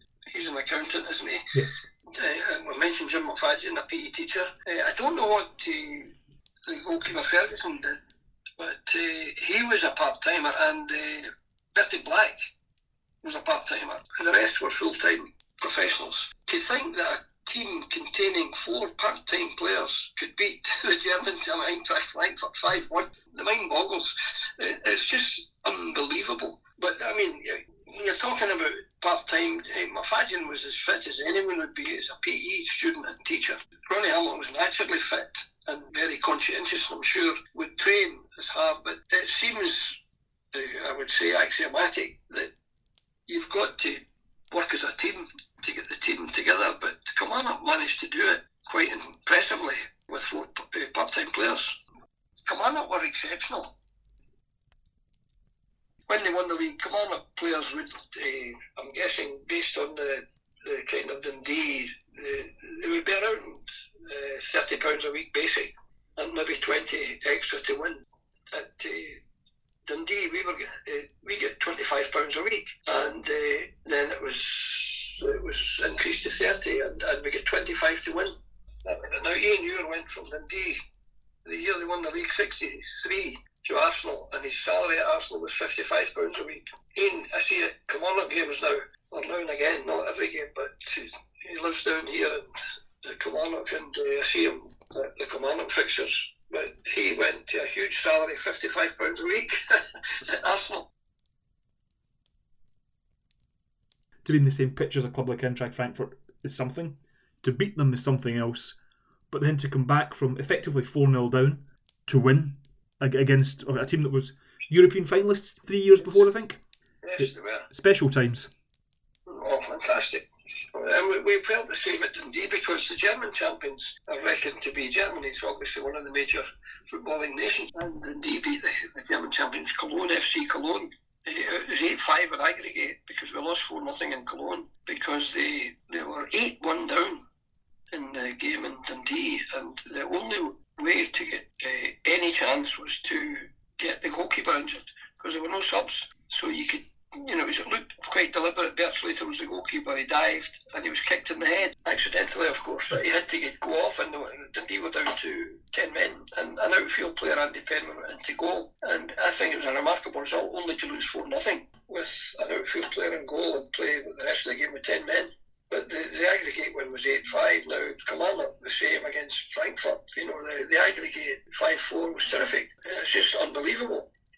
He's an accountant, isn't he? Yes. Uh, we mentioned Jim McFadzean, a PE teacher. Uh, I don't know what the goalkeeper Ferguson did but uh, he was a part timer, and uh, Bertie Black was a part timer, and the rest were full time professionals. To think that a team containing four part time players could beat the Germans at Eintracht Frankfurt 5 1, the mind boggles. It's just unbelievable. But I mean, you're talking about part time, uh, McFadzean was as fit as anyone would be as a PE student and teacher. Ronnie Hamilton was naturally fit and very conscientious, I'm sure, would train as hard. But it seems, uh, I would say, axiomatic that you've got to work as a team to get the team together. But Kilmarnock managed to do it quite impressively with four uh, part-time players. Kilmarnock were exceptional. When they won the league, Kilmarnock players would, uh, I'm guessing, based on the, the kind of Dundee, they would be around uh, thirty pounds a week basic, and maybe twenty extra to win. At uh, Dundee, we were uh, we get twenty five pounds a week, and uh, then it was it was increased to thirty, and, and we get twenty five to win. Now Ian Ure went from Dundee the year they won the league sixty three to Arsenal, and his salary at Arsenal was fifty five pounds a week. Ian, I see it. Kilmarnock games now, or now and again, not every game, but he lives down here, and the Kilmarnock and uh, I see him at the Kilmarnock fixtures. But he went to a huge salary, fifty-five pounds a week at Arsenal. To be in the same pitch as a club like Eintracht Frankfurt is something. To beat them is something else. But then to come back from effectively 4 0 down to win against a team that was European finalists three years before, I think. Yes, they were. Special times. Oh, fantastic. And we, felt the same at Dundee because the German champions are reckoned to be Germany. It's obviously one of the major footballing nations. And Dundee beat the, the German champions Cologne, FC Cologne. It was 8 5 at aggregate because we lost 4 nothing in Cologne because they, they were 8 1 down in the game in Dundee. And the only way to get uh, any chance was to get the goalkeeper injured because there were no subs. So you could you know, it looked quite deliberate. Bert Slater was the goalkeeper. He dived and he was kicked in the head, accidentally, of course. He had to get go off, and he were down to 10 men. And an outfield player, Andy Penman, went into goal. And I think it was a remarkable result, only to lose 4 nothing with an outfield player in goal and play the rest of the game with 10 men. But the, the aggregate win was 8 5. Now, Kilmarnock, the same against Frankfurt. You know, the, the aggregate 5 4 was terrific. It's just unbelievable.